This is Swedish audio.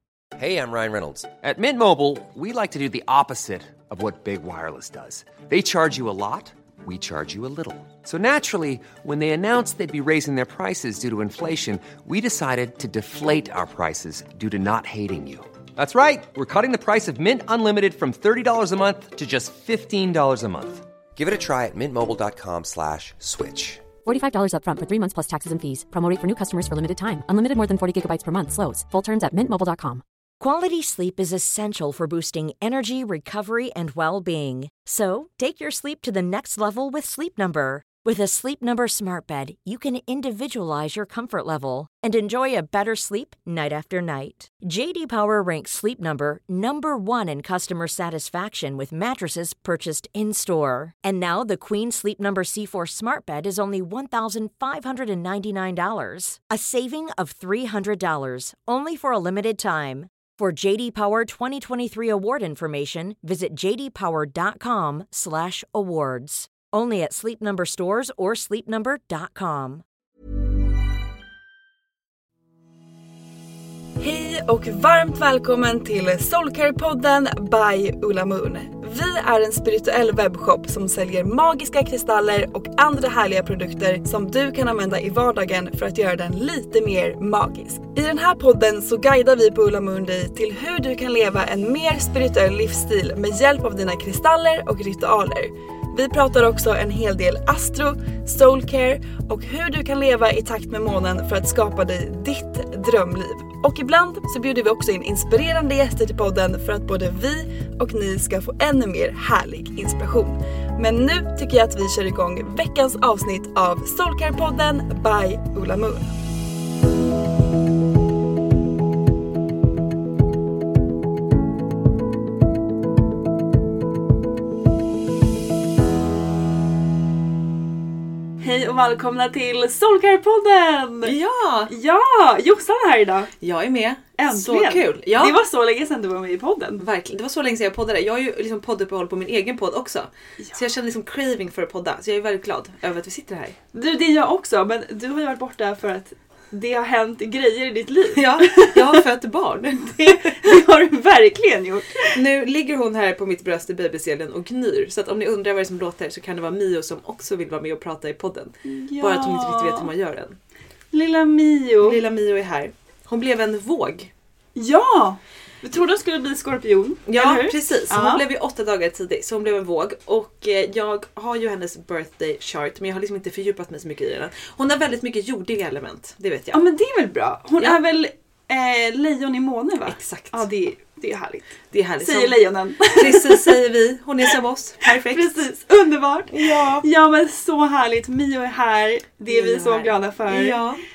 Hey, I'm Ryan Reynolds. At Mint Mobile, we like to do the opposite of what Big Wireless does. They charge you a lot, we charge you a little. So naturally, when they announced they'd be raising their prices due to inflation, we decided to deflate our prices due to not hating you. That's right. We're cutting the price of Mint Unlimited from $30 a month to just $15 a month. Give it a try at mintmobile.com slash switch. $45 upfront for three months plus taxes and fees. Promo rate for new customers for limited time. Unlimited more than 40 gigabytes per month. Slows. Full terms at mintmobile.com. Quality sleep is essential for boosting energy, recovery, and well being. So, take your sleep to the next level with Sleep Number. With a Sleep Number smart bed, you can individualize your comfort level and enjoy a better sleep night after night. JD Power ranks Sleep Number number 1 in customer satisfaction with mattresses purchased in-store. And now the Queen Sleep Number C4 smart bed is only $1,599, a saving of $300 only for a limited time. For JD Power 2023 award information, visit jdpower.com/awards. Only at Sleep Number stores or sleepnumber.com. Hej och varmt välkommen till Soulcare-podden by Ulla Moon. Vi är en spirituell webbshop som säljer magiska kristaller och andra härliga produkter som du kan använda i vardagen för att göra den lite mer magisk. I den här podden så guidar vi på Ulla Moon dig till hur du kan leva en mer spirituell livsstil med hjälp av dina kristaller och ritualer. Vi pratar också en hel del astro, soulcare och hur du kan leva i takt med månen för att skapa dig ditt drömliv. Och ibland så bjuder vi också in inspirerande gäster till podden för att både vi och ni ska få ännu mer härlig inspiration. Men nu tycker jag att vi kör igång veckans avsnitt av Soulcare-podden by Ulla Moon. Hej och välkomna till Soulcare-podden! Ja! Ja! Jossan är här idag. Jag är med. Äntligen! Så kul! Ja. Det var så länge sedan du var med i podden. Verkligen, det var så länge sedan jag poddade. Jag har ju liksom podduppehåll på min egen podd också. Så jag känner liksom craving för att podda. Så jag är väldigt glad över att vi sitter här. Du, det är jag också, men du har ju varit borta för att det har hänt grejer i ditt liv. Ja, jag har fött barn. Det, det har du verkligen gjort. Nu ligger hon här på mitt bröst i babyselen och gnyr. Så att om ni undrar vad det är som låter så kan det vara Mio som också vill vara med och prata i podden. Ja. Bara att hon inte riktigt vet hur man gör än. Lilla Mio. Lilla Mio är här. Hon blev en våg. Ja! Vi trodde hon skulle bli skorpion. Ja precis, Ja. hon blev ju åtta dagar tidig så hon blev en våg. Och eh, jag har ju hennes birthday chart men jag har liksom inte fördjupat mig så mycket i den. Hon har väldigt mycket jordiga element, det vet jag. Ja men det är väl bra. Hon Ja. är väl eh, lejon i månen va? Exakt. Ja det, det är härligt. Det är härligt. Säger Som- lejonen. Precis säger vi, hon är som oss. Perfekt. Precis, underbart. Ja. Ja men så härligt, Mio är här. Det är vi Mio är så här. glada för. Ja.